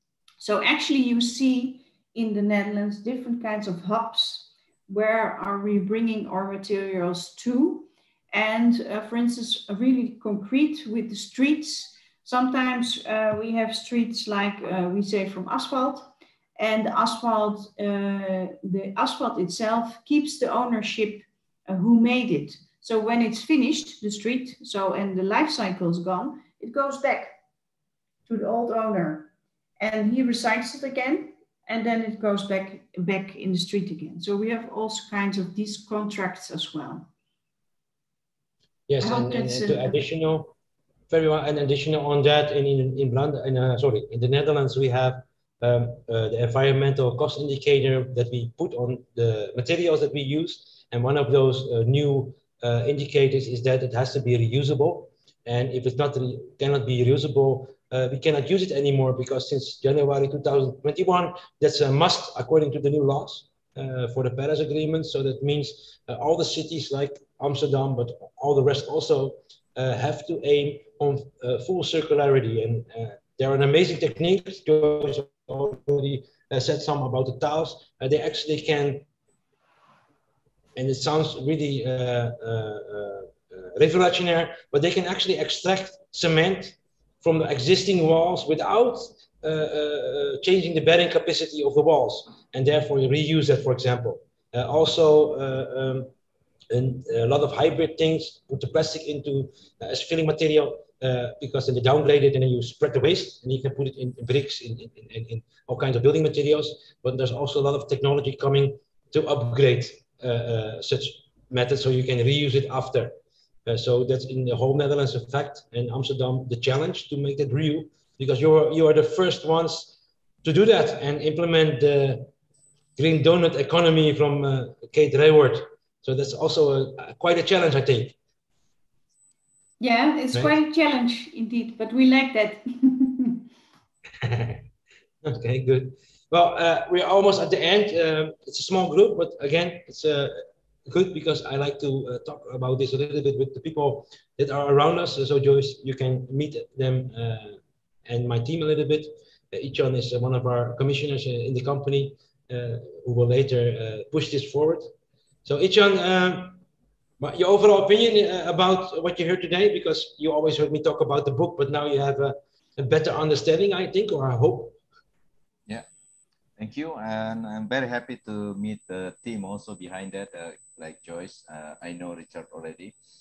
So actually you see in the Netherlands different kinds of hubs where are we bringing our materials to. And uh, for instance really concrete with the streets. Sometimes uh, we have streets like uh, we say from asphalt. And the asphalt uh, the asphalt itself keeps the ownership who made it so when it's finished, the street, so and the life cycle is gone, it goes back to the old owner, and he recycles it again, and then it goes back back in the street again. So we have all kinds of these contracts as well. Yes, and, and, and additional, very well, and additional on that, in in in, Bland, in uh, sorry, in the Netherlands we have um, uh, the environmental cost indicator that we put on the materials that we use, and one of those uh, new uh, indicators is that it has to be reusable. And if it's not cannot be reusable, uh, we cannot use it anymore because since January 2021, that's a must according to the new laws uh, for the Paris Agreement. So that means uh, all the cities like Amsterdam, but all the rest also uh, have to aim on uh, full circularity. And there are amazing techniques. Joyce already said some about the tiles. they actually can and it sounds really uh, uh, uh, revolutionary, but they can actually extract cement from the existing walls without uh, uh, changing the bearing capacity of the walls, and therefore you reuse that, for example. Uh, also, um, and a lot of hybrid things put the plastic into as filling material because then they downgrade it and then you spread the waste and you can put it in, in bricks, in, in, in, all kinds of building materials. But there's also a lot of technology coming to upgrade uh, uh, such methods so you can reuse it after. Uh, so that's in the whole Netherlands, in fact, and Amsterdam, the challenge to make that real, because you're you are the first ones to do that and implement the green donut economy from uh, Kate Raworth. So that's also a, quite a challenge, I think. Yeah, it's right? quite a challenge indeed, but we like that. okay, good. Well, uh, we're almost at the end. Uh, it's a small group, but again, it's uh, good because I like to uh, talk about this a little bit with the people that are around us. So, Joyce, you can meet them uh, and my team a little bit. Uh, is one of our commissioners in the company who will later push this forward. So, Ichsan, um, your overall opinion about what you heard today, because you always heard me talk about the book, but now you have a, a better understanding, I think, or I hope. Thank you, and I'm very happy to meet the team also behind that, uh, like Joyce. Uh, I know Richard already.